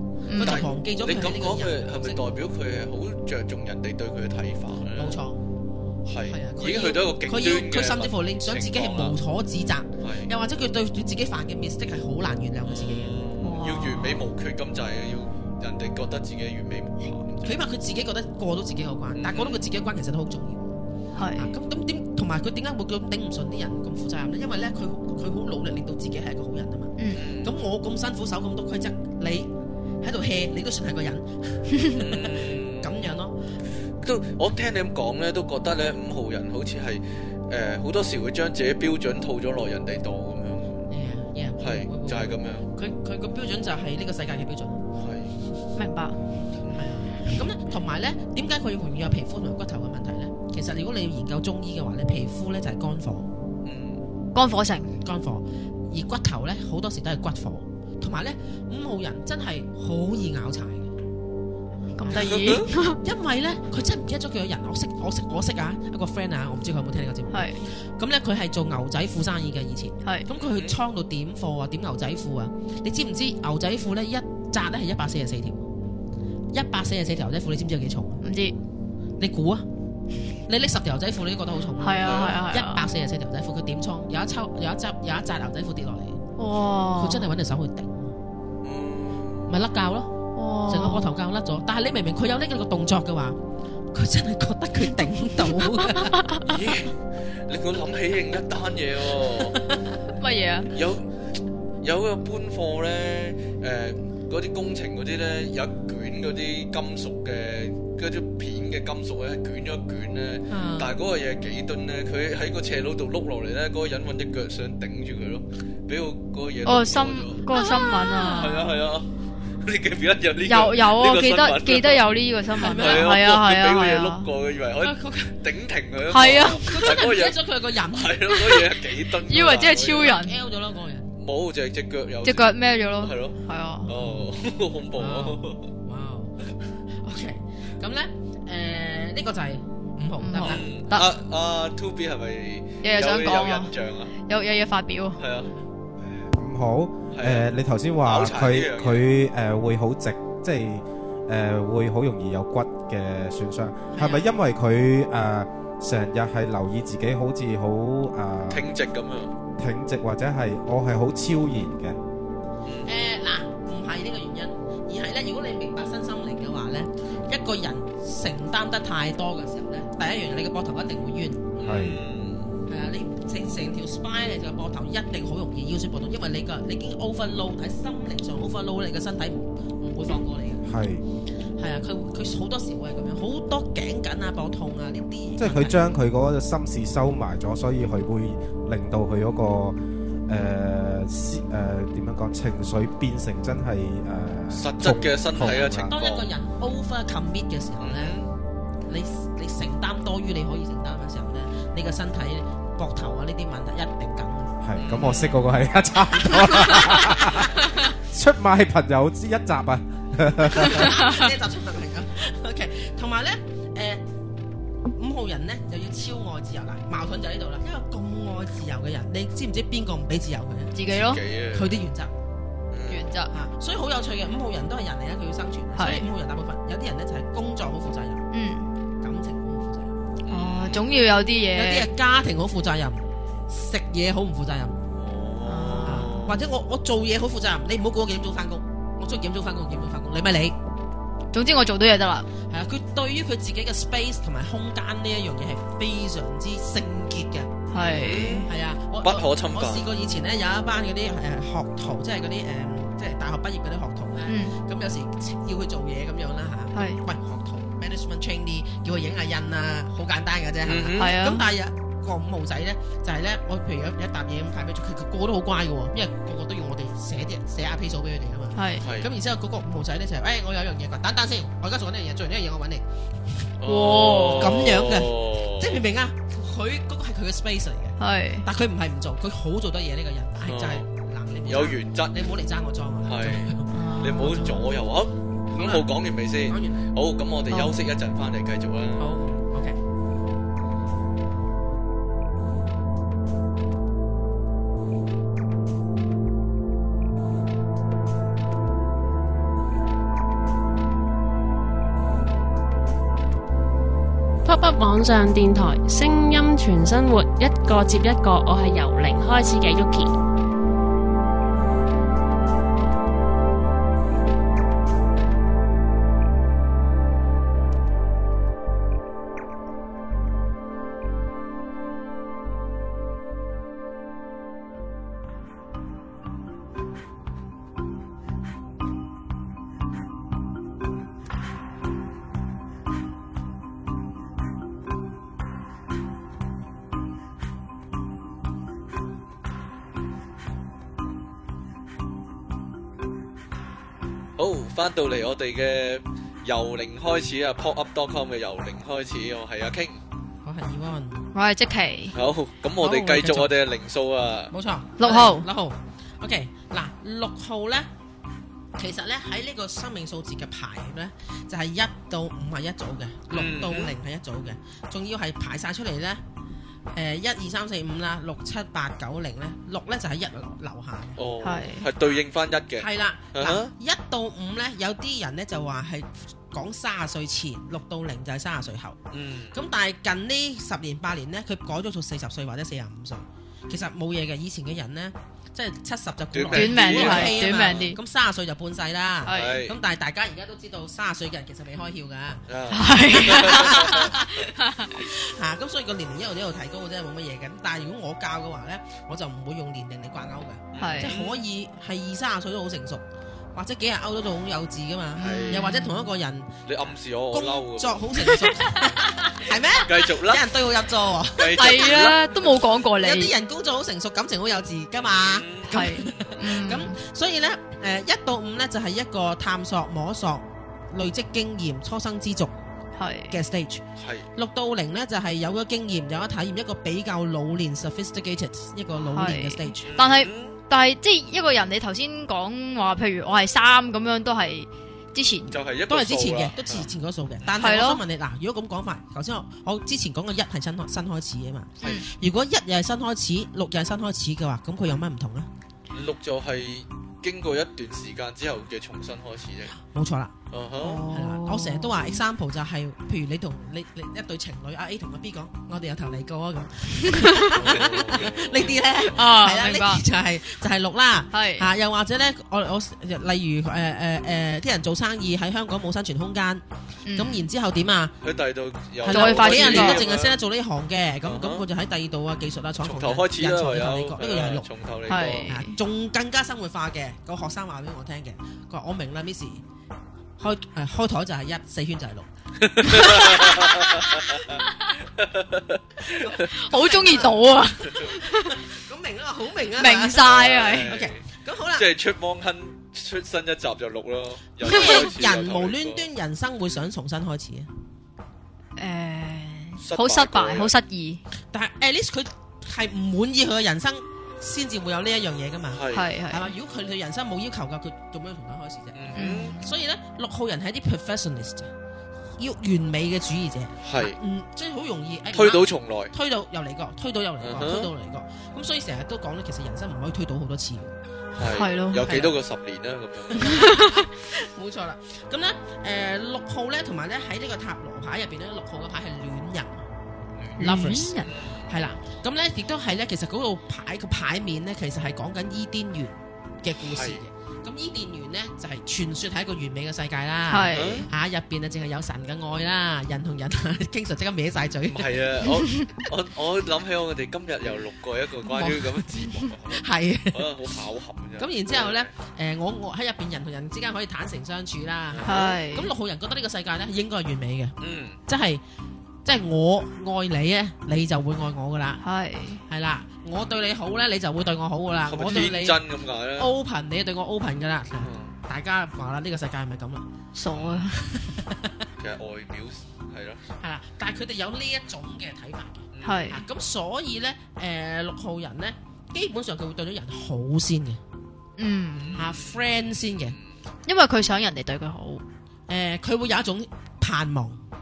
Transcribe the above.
嗯佢就忘記咗你佢係咁呢講，個佢人係咪代表佢係好着重人哋對佢嘅睇法咧？冇，錯，係啊係佢已經去到一個極佢端要嘅哦佢甚至乎你想自己係情況啦無可指責，係嗯又或者佢對自己犯嘅 mistake 係好難原諒佢自己嘅。哇要完美無缺咁就係要人哋覺得自己完美無瑕咁起碼佢自己覺得過到自己個嗯關，但係過到佢自己個關其實都好重要。啊系，咁咁點？同埋佢點解會咁頂唔順啲人咁負責任咧？因為咧佢佢好努力令到自己係一個好人啊嘛。嗯咁我咁辛苦守咁多規則，你喺度 hea，你都算係個人嗯咁樣咯。都我聽你咁講咧，都覺得咧五號人好似係誒好多時會將自己標準套咗落人哋度咁 Yeah, yeah，樣，係就係咁樣，佢佢個標準就係呢個世界嘅標準。啊係明白，咁咧，同埋咧，點解佢容易有皮膚同埋骨頭嘅問題咧？其實如果你要研究中醫嘅話咧，皮膚咧就係肝火，嗯肝火盛， 肝火，而骨頭咧好多時都係骨火，同埋咧五號人真係好易咬柴嘅。咁得意，系，因為咧，佢真係唔記得咗佢有人，我識我識我識啊，一個 friend 啊，我唔知佢有冇聽呢個節目。咁咧，佢係做牛仔褲生意嘅以前。係咁佢去倉度點貨啊，點牛仔褲啊。你知唔知牛仔褲咧一紮咧係一百四十四條，一百四十四條牛仔褲，你知唔知有幾重啊？唔知，系你估啊？你拎十條牛仔褲，你都覺得好重啊，系啊，一係啊百，四十四條牛仔褲，佢點倉？有一抽，有一執，有一紮牛仔褲跌落嚟，哇，佢真係揾隻手去頂，嗯咪甩臼咯，哇，成個膊頭臼甩咗。但係你明明佢有呢個動作嘅話，佢真係覺得佢頂到。啊咦，令我諗起另一單嘢喎。乜嘢啊？有有個搬貨咧，誒嗰啲工程嗰啲咧，有一卷嗰啲金屬嘅嗰啲片嘅金屬咧，捲咗一卷咧，啊但係嗰個嘢幾噸咧，佢喺個斜路度碌落嚟咧，嗰、個人揾只腳想頂住佢咯，俾我嗰個嘢哦，擸新咗嗰個新聞係啊，啊係啊， 你記唔記得有呢、個？有有呢啊，個記新得聞記得有呢個新聞啊，係係啊係啊佢俾係個嘢碌啊，過，佢以 Ờ, 為可以頂停佢。係啊，佢真係唔記得人咗佢係個人 係咯，嗰嘢幾噸㗎嘛。以為只係超人， ，L 咗咯嗰個人。冇就係只腳有只腳孭咗咯係，咯，係啊，哦，好恐怖啊！哇，OK，咁 Ờ, 咧，誒呢個就係五號得唔得？嗯得啊啊，To B 係咪日日想有講有啊印，象啊？有有嘢發表啊，係啊，唔好。係誒，啊，你頭先話拗柴呢佢樣嘢佢誒會好直，即係誒會好容易有骨嘅損傷，係咪因為佢誒成日係留意自己好似好誒挺直咁樣，挺直，或者係我係好超然嘅？誒嗱，唔係呢個原因，而係咧，如果你明白身心靈嘅話咧，一個人承擔得太多嘅時候咧，第一樣嘢你嘅膊頭一定會冤，係嗯係啊，你成成條 spine 你就膊頭一定好容易腰酸背痛，因為你個你已經 overload 喺心靈上 overload，你嘅身體唔唔會放過你嘅，係，係啊，佢佢好多時會係咁樣，好多頸緊啊、膊痛啊呢啲，即係佢將佢嗰個心事收埋咗，所以佢會令到佢嗰個誒思誒點樣講情緒變成真係呃誒實質嘅身體嘅啊情當一個況。人 over commit 嘅時候咧。你你承擔多於你可以承擔嘅時候咧，你嘅身體、膊頭啊呢啲問題一定 緊。 嗯係咁，我識嗰個係 一差唔多啦， 出賣朋友之一集啊！呢一集出得嚟噶。OK，同埋咧，誒、五號人咧就要超愛自由啦，矛盾就喺呢度啦。因為咁愛自由嘅人，你知唔知邊個唔俾自由佢啊？自己咯幾，啊佢啲原則原則啊，所以好有趣嘅。五號人都係人嚟啦，佢要生存，所以係五號人大部分有啲人咧就係工作好負責任，嗯，感情好唔負責任，哦，總要有啲有啲嘢，係家庭好負責任，食嘢好唔負責任。Ờ, 啊哦或者我我做嘢好負責任，你唔好估我幾點鐘翻工，我中意幾點鐘翻工，幾點鐘翻工，你咪理。總之我做到嘢得啦，係啊，佢對於佢自己嘅 space 同埋空間呢一樣嘢係非常之聖潔嘅。係，係啊，我不可侵犯我我試過以前咧有一班嗰啲誒學徒，即係嗰啲誒即係大學畢業嗰啲學徒咧，嗯，咁、有時要去做嘢咁樣啦嚇。係喂，學徒 management trainee 叫佢影下印啊，好簡單嘅啫。係咪嗯哼係咁啊，但係有個五毛仔咧，就係咧，我譬如有有一沓嘢咁派俾佢，佢佢個個都好乖嘅喎，因為個個都要我哋寫啲寫阿 P 數俾佢哋啊嘛。係，咁係然之後嗰個五號仔咧就係，誒、哎我有樣嘢㗎，等等先，我而家做緊呢樣嘢，做完呢樣嘢我揾你，哦咁樣嘅即係明唔明啊？佢嗰、個係佢嘅 space 嚟嘅，係，但佢唔係唔做，佢好做得嘢呢個人，但係就係、嗱，你唔哦好有爭原則，你唔好嚟爭我裝啊！係你啊唔好左右啊！咁冇講完未先講？完啦，好，咁我哋休息一陣，翻嚟繼續啦。好，OK。北網上電台，聲音全生活，一個接一個，我係由零開始嘅 Yuki。好，翻到嚟我哋嘅由零開始啊，popup.com 嘅由零開始，我係阿 King。我係 Evan，我系即奇，好，咁我哋好繼繼續續我哋嘅零數啊。冇錯，六號六號，OK，嗱，六號咧，其實咧喺呢個生命數字嘅排列咧，就係一到五係一組嘅，嗯六到零係一組嘅，仲要係排晒出嚟咧，誒一二三四五啦，六七八九零咧，六咧就係一樓樓下嘅。哦，係係對應翻一嘅。係啦，啊嗱哈一到五咧，有啲人咧就話係講三十歲前，六到零就係三十歲後。嗯，咁但係近呢十年八年咧，佢改咗做四十歲或者四十五歲，其實冇嘢嘅。以前嘅人咧，即係七十就古短命命啲啲係系，短命啲，啊咁三十歲就半世啦。係係咁但係大家而家都知道，三十歲嘅人其實未開竅㗎啊系嚇，咁、所以個年齡一路一路提高嘅啫，冇乜嘢嘅。咁但係如果我教嘅話咧，我就唔會用年齡嚟掛鈎嘅，Ừ. 即系係可以係二三十歲都好成熟，或者幾廿歐都仲好幼稚㗎嘛。係又或者同一個人你暗示我，我工嬲作啊。好成 熟，係咩？繼續有啦，人對號入座喎。繼續系啦，都冇讲过你，有啲人工作好成熟，感情好幼稚噶嘛，嗯系咁所以呢，诶一到五呢，就係一個探索、摸索、累積經驗、初生之犢系嘅 stage。係六到零呢，就係有咗經驗、有咗體驗，一個比較老練 sophisticated 一個老練嘅係 stage。但係嗯但系即系一個人，你頭先講話，譬如我係三咁樣，都係之前就係一都個係之前數啦啊嘅，都之前嗰數嘅。但係係我咯想問你，嗱，如果咁講法，頭先我我之前講嘅一係新開新開始啊嘛。嗯如果一又係新開始，六又係新開始嘅話，咁佢有乜唔同呢？六就係經過一段時間之後嘅重新開始啫。冇錯啦。嗯哼，係啦，我成日都話 example 就係、譬如你同你你一對情侶，阿 A 同阿 B 講，我哋有頭嚟過啊咁，呢 Uh-huh 啲咧係啊啦，呢明白，啲就係、就係、六啦。係啊，又或者咧，我我例如誒誒誒，呃啲人做生意喺香港冇生存空間，咁、然之後點啊？佢第二度又嗯再發幾展廿啲年都咁淨係識得做呢行嘅，咁嗯咁哼佢就喺第二度啊，技術啊、廠從頭房開始人啦，才唯嚟有過，呢個又係係六啊。從頭嚟係過。啊仲更加生活化嘅個學生話俾我聽嘅，佢話我明啦，Miss，開誒、呃、開台就係一，四圈就係六。好中意賭啊，咁明啦，好明啊，明晒啊，係 OK，咁好啦即。係出芒亨出新一集就錄 咯。由一開始由咩頭人嚟無過端端人生會想重新開始啊？诶失敗，好失過敗，好失意，但係 at least 佢係唔滿意佢嘅人生，先至會有呢一樣嘢噶嘛？係，係係係嘛？如果佢對人生冇要求噶，佢做咩重新開始啫？嗯所以咧，六號人係一啲 perfectionist，要完美嘅主義者，哼，係嗯，即係好容易哎推啱倒重來，推到又嚟過，推到又嚟過，嗯哼推到又嚟過。咁所以成日都講咧，其實人生唔可以推到好多次嘅。係咯有幾多個十年啦咁樣。冇錯啦。咁咧，誒、六號咧，同埋咧喺呢個塔羅牌入邊咧，六號嘅牌係戀人。Lovers 戀人系啦，咁咧亦都係咧，其實嗰度牌個牌面咧，其實係講緊伊甸園嘅故事嘅。咁伊甸園咧就係、傳說係一個完美嘅世界啦，係嗯嚇入邊啊淨係有神嘅愛啦，人同人 啊經常即刻歪晒嘴哦唔，係啊，我我我諗起我哋今日又錄過一個關於咁嘅節目， 係。可能好巧合嘅啫。咁然之後咧，誒、我我喺入邊人同人之間可以坦誠相處啦。係咁六號人覺得呢個世界咧應該係完美嘅，嗯，即係即係我愛你咧，你就會愛我噶啦，係係啦，我對你好咧，你就會對我好噶啦，係我咪對天你真啊咁解咧？ open，你對我 open 噶啦。嗯大家話啦，呢、個世界係咪咁啦？傻啊，其實外表係咯，係啦，但係佢哋有呢一種嘅睇法嘅。嗯係啊咁所以咧，誒、六號人咧，基本上佢會對咗人好先嘅，嗯，啊 friend 先 Ừ, 嘅。誒、因為佢想人哋對佢好，佢會有一種盼望，